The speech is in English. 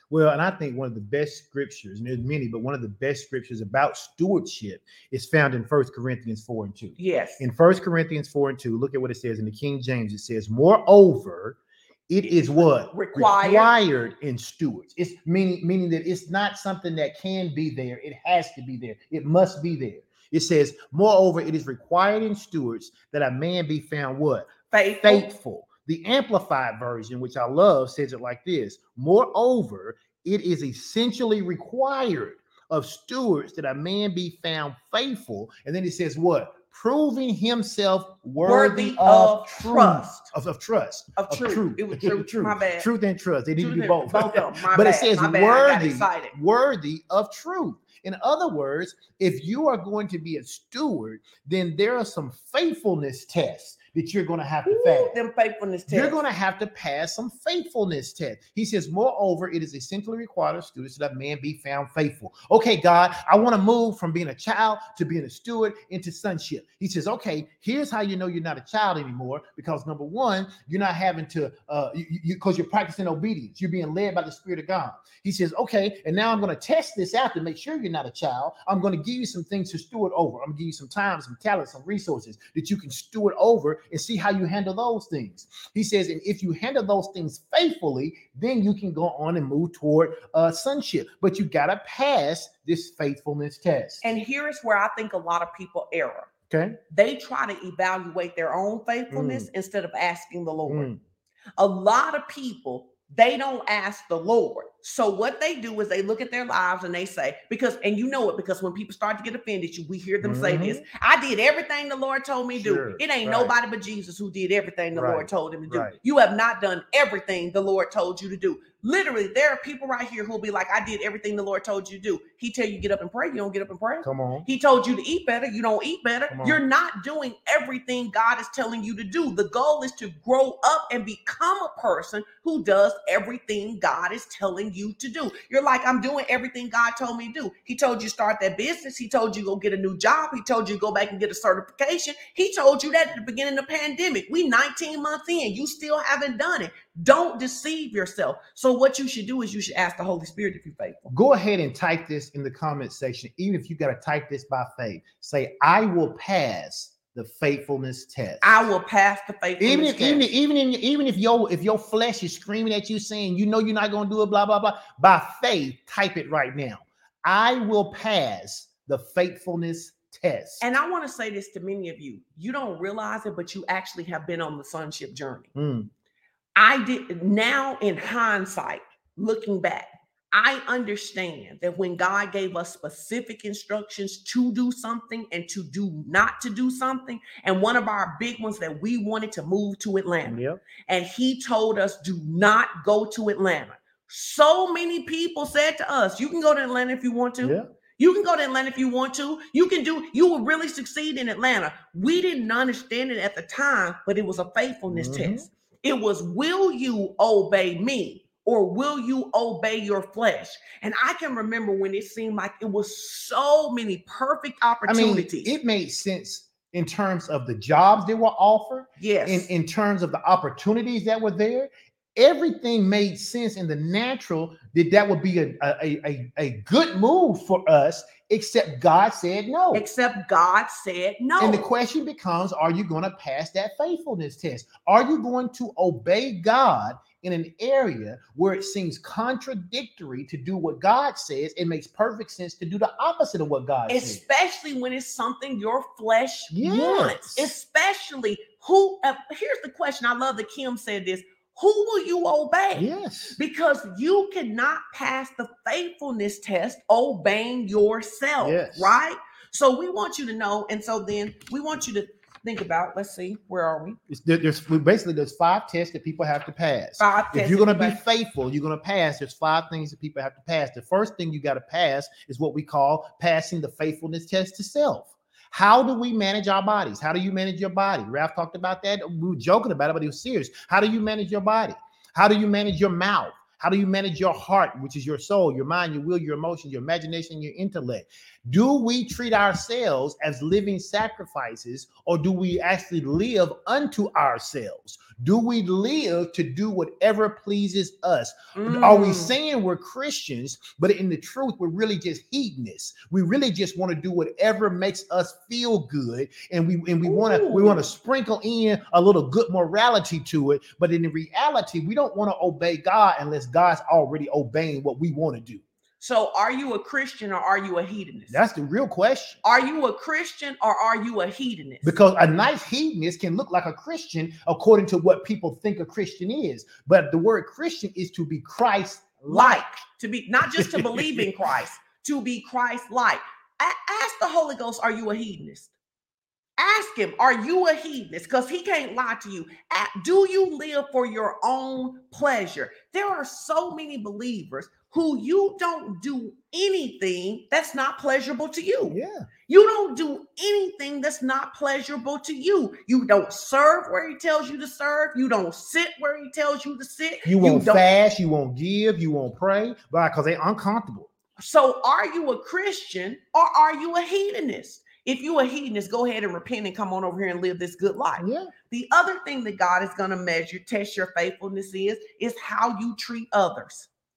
Well, and I think one of the best scriptures, and there's many, but one of the best scriptures about stewardship is found in First Corinthians 4 and 2. Yes. In First Corinthians 4 and 2, look at what it says in the King James. It says, Moreover, it is what? Required. Required in stewards. It's meaning, meaning that it's not something that can be there. It has to be there. It must be there. It says, Moreover, it is required in stewards that a man be found what? Faithful. faithful. The amplified version, which I love, says it like this Moreover, it is essentially required of stewards that a man be found faithful. And then it says, What? Proving himself worthy, Worthy of, of truth, trust. Of, of trust. Of truth. It was truth. truth. My bad. Truth and trust. They need Truth to be both. both of 'em. My but it bad. says My bad. I got worthy, worthy of truth. In other words, if you are going to be a steward, then there are some faithfulness tests that you're going to have to Ooh, pass. them faithfulness tests. You're going to have to pass some faithfulness test. He says, moreover, it is essentially required of students that a man be found faithful. Okay, God, I want to move from being a child to being a steward into sonship. He says, okay, here's how you know you're not a child anymore because number one, you're not having to, uh, you because you, are practicing obedience. You're being led by the Spirit of God. He says, okay, and now I'm going to test this out to make sure you're not a child. I'm going to give you some things to steward over. I'm going to give you some time, some talent, some resources that you can steward over and see how you handle those things. He says, and if you handle those things faithfully, then you can go on and move toward uh, sonship. But you got to pass this faithfulness test. and here is where I think a lot of people error. okay. They try to evaluate their own faithfulness instead of asking the Lord. Mm. a lot of people they don't ask the lord so what they do is they look at their lives and they say because and you know it because when people start to get offended you we hear them say this i did everything the lord told me to Mm-hmm. Sure, do it ain't right. nobody but jesus who did everything the lord told him to do right. you have not done everything the lord told you to do literally there are people right here who'll be like i did everything the lord told you to do he tell you get up and pray you don't get up and pray Come on. he told you to eat better. You don't eat better. You're not doing everything God is telling you to do. The goal is to grow up and become a person who does everything God is telling you to do. You're like, I'm doing everything God told me to do. He told you start that business. He told you go get a new job. He told you go back and get a certification. He told you that at the beginning of the pandemic. We 19 months in. You still haven't done it. Don't deceive yourself. So what you should do is you should ask the Holy Spirit if you're faithful. Go ahead and type this in the comment section. Even if you got to type this by faith, say, I will pass the faithfulness test. I will pass the faithfulness even if test. even if, even in, even if your if your flesh is screaming at you saying you know you're not going to do it blah blah blah by faith type it right now i will pass the faithfulness test And I want to say this to many of you. You don't realize it, but you actually have been on the sonship journey. Mm, I did now in hindsight, looking back, I understand that when God gave us specific instructions to do something and to do not to do something, and one of our big ones that we wanted to move to Atlanta, yep and he told us do not go to Atlanta. So many people said to us, You can go to Atlanta if you want to. You can go to Atlanta if you want to. You can do, you will really succeed in Atlanta. We didn't understand it at the time, but it was a faithfulness Mhm. test. It was, will you obey me or will you obey your flesh? And I can remember when it seemed like it was so many perfect i mean opportunities. it made sense in terms of the jobs that were offered yes. in in terms of the opportunities that were there everything made sense in the natural that that would be a a, a, a good move for us except god said no Except God said no. And the question becomes Are you going to pass that faithfulness test? Are you going to obey God in an area where it seems contradictory to do what God says? It makes perfect sense to do the opposite of what God says. especially when it's something your flesh Yes. wants. Especially who, uh, here's the question. I love that Kim said this who will you obey? Yes. Because you cannot pass the faithfulness test obeying yourself, Yes. right? So we want you to know, and so then we want you to think about. Let's see, where are we? It's, there's basically there's five tests that people have to pass. Five. if you're going to be faithful, you're going to pass. There's five things that people have to pass. The first thing you got to pass is what we call passing the faithfulness test to self. How do we manage our bodies? How do you manage your body? Ralph talked about that. We were joking about it, but he was serious. How do you manage your body? How do you manage your mouth? How do you manage your heart, which is your soul, your mind, your will, your emotions, your imagination, your intellect? Do we treat ourselves as living sacrifices or do we actually live unto ourselves? Do we live to do whatever pleases us? Are we Mm. saying we're Christians, but in the truth, we're really just hedonists? We really just want to do whatever makes us feel good, and we and we want to we want to sprinkle in a little good morality to it. But in reality, we don't want to obey God unless God's already obeying what we want to do. So, are you a Christian or are you a hedonist? That's the real question. are you a Christian or are you a hedonist? Because a nice hedonist can look like a Christian according to what people think a Christian is. But the word Christian is to be Christ like to be not just to believe in Christ, to be Christ like. Ask the Holy Ghost, are you a hedonist? Ask him, are you a hedonist? Because he can't lie to you. Do you live for your own pleasure? There are so many believers who you don't do anything that's not pleasurable to you. Yeah. You don't do anything that's not pleasurable to you. You don't serve where he tells you to serve. You don't sit where he tells you to sit. You won't don't- fast, you won't give, you won't pray, but because they're uncomfortable. So, are you a Christian or are you a hedonist? If you a hedonist, go ahead and repent and come on over here and live this good life. Yeah. The other thing that God is going to measure, test your faithfulness is, is how you treat others.